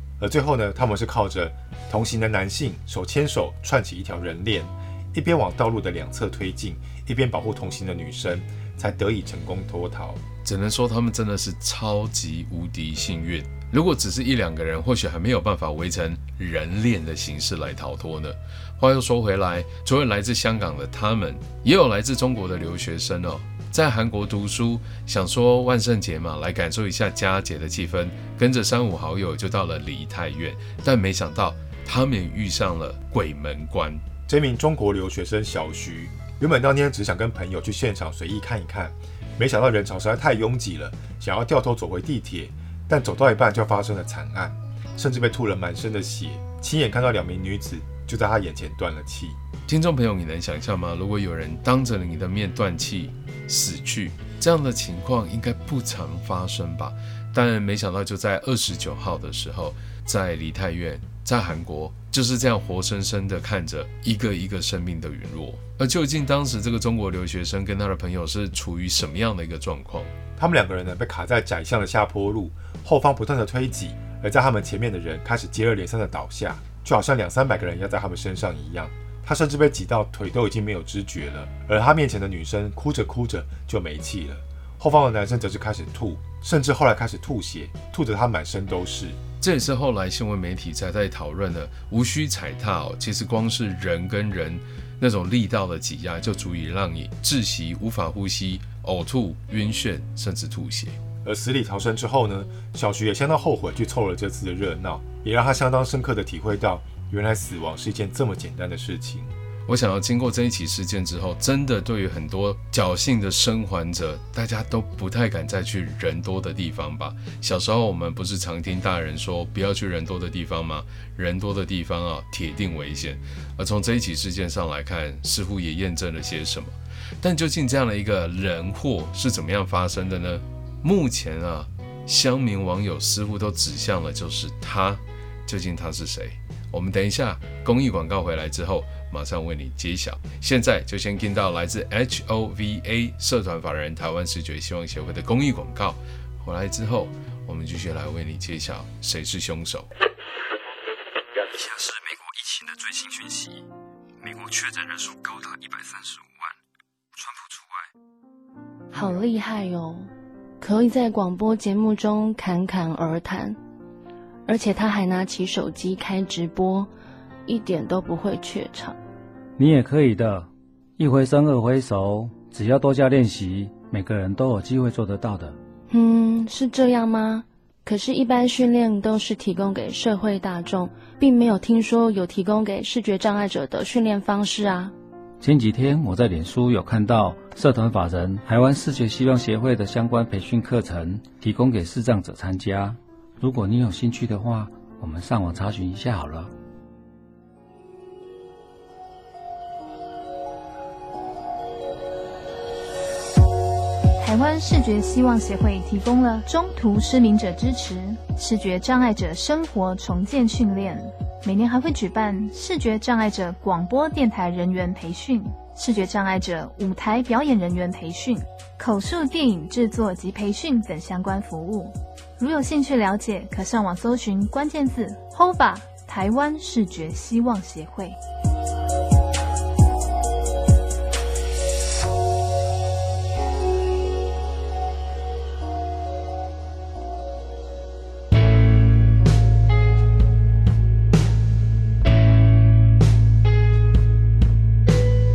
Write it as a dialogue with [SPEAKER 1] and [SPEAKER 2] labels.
[SPEAKER 1] 而最后呢，他们是靠着同行的男性手牵手串起一条人链，一边往道路的两侧推进，一边保护同行的女生，才得以成功脱逃。
[SPEAKER 2] 只能说他们真的是超级无敌幸运。如果只是一两个人，或许还没有办法围成人链的形式来逃脱呢。话又说回来，除了来自香港的他们，也有来自中国的留学生哦，在韩国读书，想说万圣节嘛，来感受一下佳节的气氛，跟着三五好友就到了梨泰院，但没想到他们遇上了鬼门关。
[SPEAKER 1] 这名中国留学生小徐，原本当天只想跟朋友去现场随意看一看，没想到人潮实在太拥挤了，想要掉头走回地铁。但走到一半就发生了惨案，甚至被吐了满身的血，亲眼看到两名女子就在他眼前断了气。
[SPEAKER 2] 听众朋友，你能想象吗？如果有人当着你的面断气死去，这样的情况应该不常发生吧？但没想到就在二十九号的时候，在梨泰院，在韩国就是这样活生生的看着一个一个生命的陨落。而究竟当时这个中国留学生跟他的朋友是处于什么样的一个状况？
[SPEAKER 1] 他们两个人呢被卡在窄巷的下坡路。后方不断的推挤，而在他们前面的人开始接二连三的倒下，就好像两三百个人压在他们身上一样。他甚至被挤到腿都已经没有知觉了，而他面前的女生哭着哭着就没气了。后方的男生则是开始吐，甚至后来开始吐血，吐得他满身都是。
[SPEAKER 2] 这也是后来新闻媒体才在讨论的，无需踩踏哦，其实光是人跟人那种力道的挤压，就足以让你窒息、无法呼吸、呕吐、晕眩，甚至吐血。
[SPEAKER 1] 而死里逃生之后呢，小徐也相当后悔去凑了这次的热闹，也让他相当深刻的体会到，原来死亡是一件这么简单的事情。
[SPEAKER 2] 我想要经过这一起事件之后，真的对于很多侥幸的生还者，大家都不太敢再去人多的地方吧。小时候我们不是常听大人说不要去人多的地方吗？人多的地方啊，铁定危险。而从这一起事件上来看，似乎也验证了些什么。但究竟这样的一个人祸是怎么样发生的呢？目前啊，乡民网友似乎都指向了就是他，究竟他是谁？我们等一下公益广告回来之后，马上为你揭晓。现在就先听到来自 HOVA 社团法人台湾视觉希望协会的公益广告，回来之后，我们继续来为你揭晓谁是凶手。
[SPEAKER 3] 以下是美国疫情的最新讯息：美国确诊人数高达一百三十五万，川普除
[SPEAKER 4] 外。好厉害哟！可以在广播节目中侃侃而谈，而且他还拿起手机开直播，一点都不会怯场。
[SPEAKER 5] 你也可以的，一回生二回熟，只要多加练习，每个人都有机会做得到的。
[SPEAKER 4] 嗯，是这样吗？可是，一般训练都是提供给社会大众，并没有听说有提供给视觉障碍者的训练方式啊。
[SPEAKER 5] 前几天我在脸书有看到社团法人台湾视觉希望协会的相关培训课程，提供给视障者参加。如果你有兴趣的话，我们上网查询一下好了。
[SPEAKER 6] 台湾视觉希望协会提供了中途失明者支持、视觉障碍者生活重建训练。每年还会举办视觉障碍者广播电台人员培训、视觉障碍者舞台表演人员培训、口述电影制作及培训等相关服务。如有兴趣了解，可上网搜寻关键字 “HOVA 台湾视觉希望协会”。